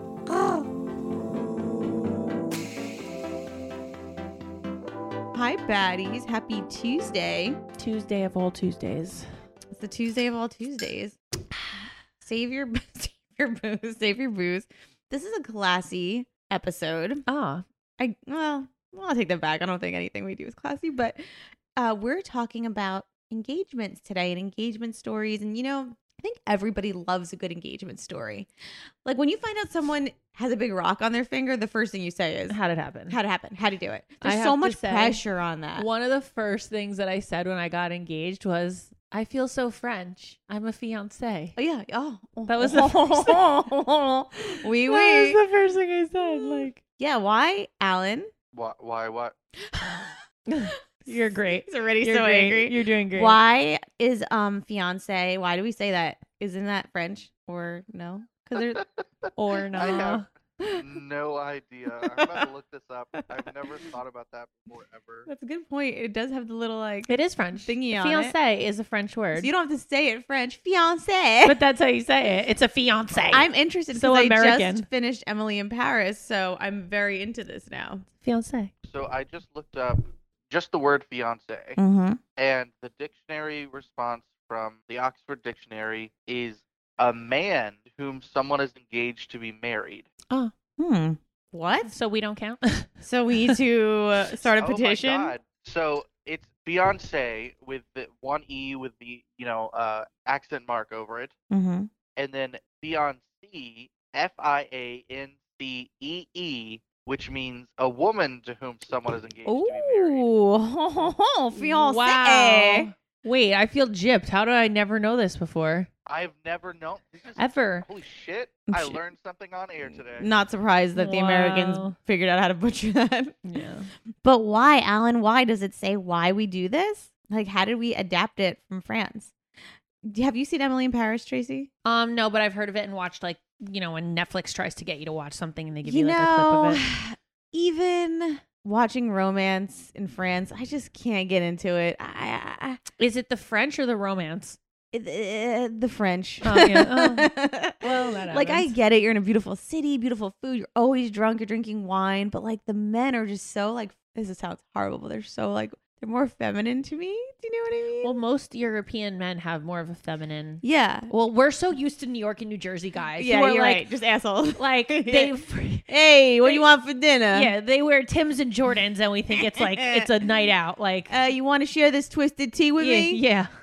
Hi, baddies. Happy Tuesday. Tuesday of all Tuesdays. It's the Tuesday of all Tuesdays. Save your, save your booze. Save your booze. This is a classy episode. Ah, I well, well, I'll take that back. I don't think anything we do is classy, but uh, we're talking about engagements today and engagement stories. And you know, I think everybody loves a good engagement story. Like when you find out someone has a big rock on their finger, the first thing you say is, how'd it happen? "How'd it happen? How'd you do it?" I There's have so to much say, pressure on that. One of the first things that I said when I got engaged was, I feel so French. I'm a fiance. Oh yeah. Oh, That was the first- we That wait. was the first thing I said. Like, yeah. Why, Alan? Why? Why? What? you're great. He's already You're so great. angry. You're doing great. Why is um fiance? Why do we say that? Isn't that French or no? Because Or I no. have no idea. I'm about to look this up. I've never thought about that before ever. that's a good point. It does have the little like. It is French. Thingy on it. fiance is a French So word. you don't have to say it French, fiance. but that's how you say it. It's a fiance. I'm interested because So I American. just finished Emily in Paris, so I'm very into this now. fiance. So I just looked up just the word fiance, Mm-hmm. and the dictionary response from the Oxford Dictionary is a man whom someone is engaged to be married. Hmm. What? So we don't count. So we need to uh, start a Oh my petition. God. So it's fiance with the one e with the you know uh, accent mark over it, Mm-hmm. and then fiancee, F I A N C E E, which means a woman to whom someone is engaged to be married. Ooh, fiance. Wow. Wait, I feel gypped. How did I never know this before? I've never known. This is, Ever. holy shit! I Shit. learned something on air today. Not surprised that the Americans Wow. figured out how to butcher that. Yeah. But why, Alan? Why does it say why we do this? Like, how did we adapt it from France? D- Have you seen Emily in Paris, Tracy? Um, no, but I've heard of it and watched like you know when Netflix tries to get you to watch something and they give you, you like know, a clip of it. even watching romance in France, I just can't get into it. I, I, I Is it the French or the romance? it- it- the French. Oh, yeah. Well, that like I happens. get it. You're in a beautiful city, beautiful food. You're always drunk. You're drinking wine, but like the men are just so like this. Is, sounds horrible. But they're so like they're more feminine to me. Do you know what I mean? Well, most European men have more of a feminine. yeah, Well, we're so used to New York and New Jersey guys. who yeah. are You're like, right. Just assholes. Like they, hey, what do They- you want for dinner? yeah, they wear Tims and Jordans, and we think it's like it's a night out. Like Uh, you want to share this twisted tea with yeah, me? yeah.